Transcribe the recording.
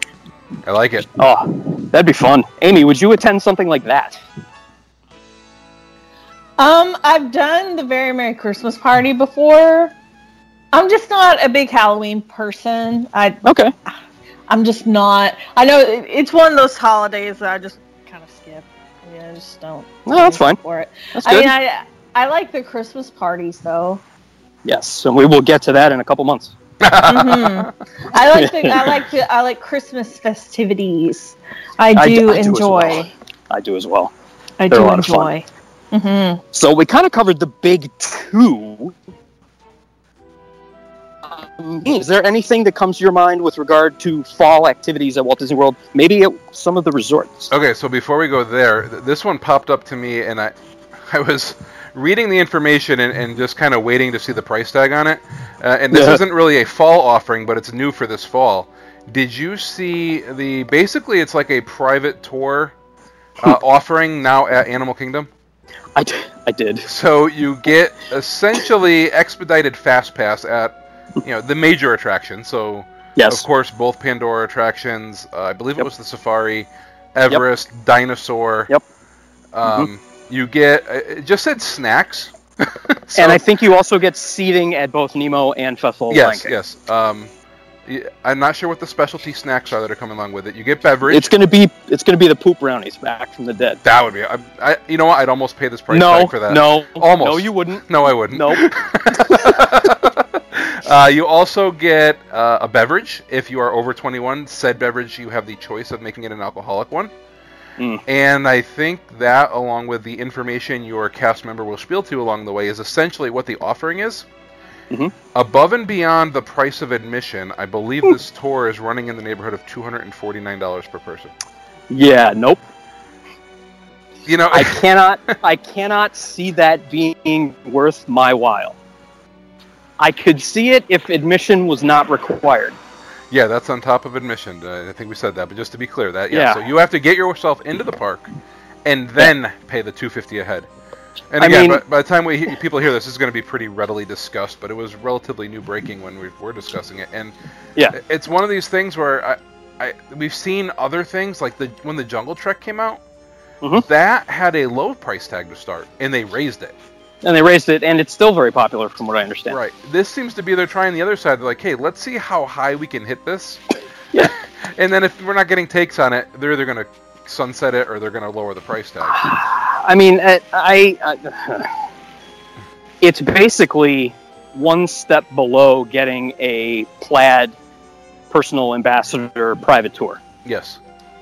I like it. Oh, that'd be fun. Amy, would you attend something like that? Um, I've done the Very Merry Christmas Party before. I'm just not a big Halloween person. I Okay. I'm just not. I know it- it's one of those holidays that I just kind of skip. Yeah, I just don't. No, that's care fine. For it. That's I good. mean, I I like the Christmas parties though. yes, and we will get to that in a couple months. Mhm. I like the I like the I like Christmas festivities. I do I d- I do as enjoy. well. I do as well. I They're a do lot of fun. enjoy. hmm So we kind of covered the big two. Um, is there anything that comes to your mind with regard to fall activities at Walt Disney World? Maybe at some of the resorts. Okay, so before we go there, th- this one popped up to me, and I, I was reading the information and, and just kind of waiting to see the price tag on it. Uh, and this Yeah. isn't really a fall offering, but it's new for this fall. Did you see the? Basically, it's like a private tour uh, offering now at Animal Kingdom. I, d- I did. So you get essentially expedited fast pass at, you know, the major attraction. So Yes. of course, both Pandora attractions. Uh, I believe it Yep. was the Safari, Everest, Dinosaur. Yep. Mm-hmm. Um, You get. It just said snacks. So- and I think you also get seating at both Nemo and Festival of Lion yes, King. yes. Um, y- I'm not sure what the specialty snacks are that are coming along with it. You get beverage. It's gonna be it's gonna be the poop brownies back from the dead. that would be. I, I, you know what? I'd almost pay this price no, tag for that. no, Almost. No, you wouldn't. No, I wouldn't. No. uh, you also get uh, a beverage if you are over 21. Said beverage, you have the choice of making it an alcoholic one. Mm. And I think that, along with the information your cast member will spiel to along the way, is essentially what the offering is. Mhm. Above and beyond the price of admission, I believe this tour is running in the neighborhood of $249 per person. Yeah, nope. You know, I cannot I cannot see that being worth my while. I could see it if admission was not required. Yeah, that's on top of admission. Uh, I think we said that, but just to be clear, that yeah. Yeah. So you have to get yourself into the park, and then pay the two fifty ahead. And I again, mean- by, by the time we he- people hear this, this is going to be pretty readily discussed. But it was relatively new breaking when we were discussing it, and Yeah. it's one of these things where I, I we've seen other things like the when the Jungle Trek came out, Mhm. that had a low price tag to start, and they raised it. And they raised it and it's still very popular from what I understand. Right. This seems to be they're trying the other side. They're like, hey, let's see how high we can hit this. Yeah. and then if we're not getting takes on it, they're either going to sunset it or they're going to lower the price tag. I mean, I, I, I it's basically one step below getting a plaid personal ambassador private tour. Yes.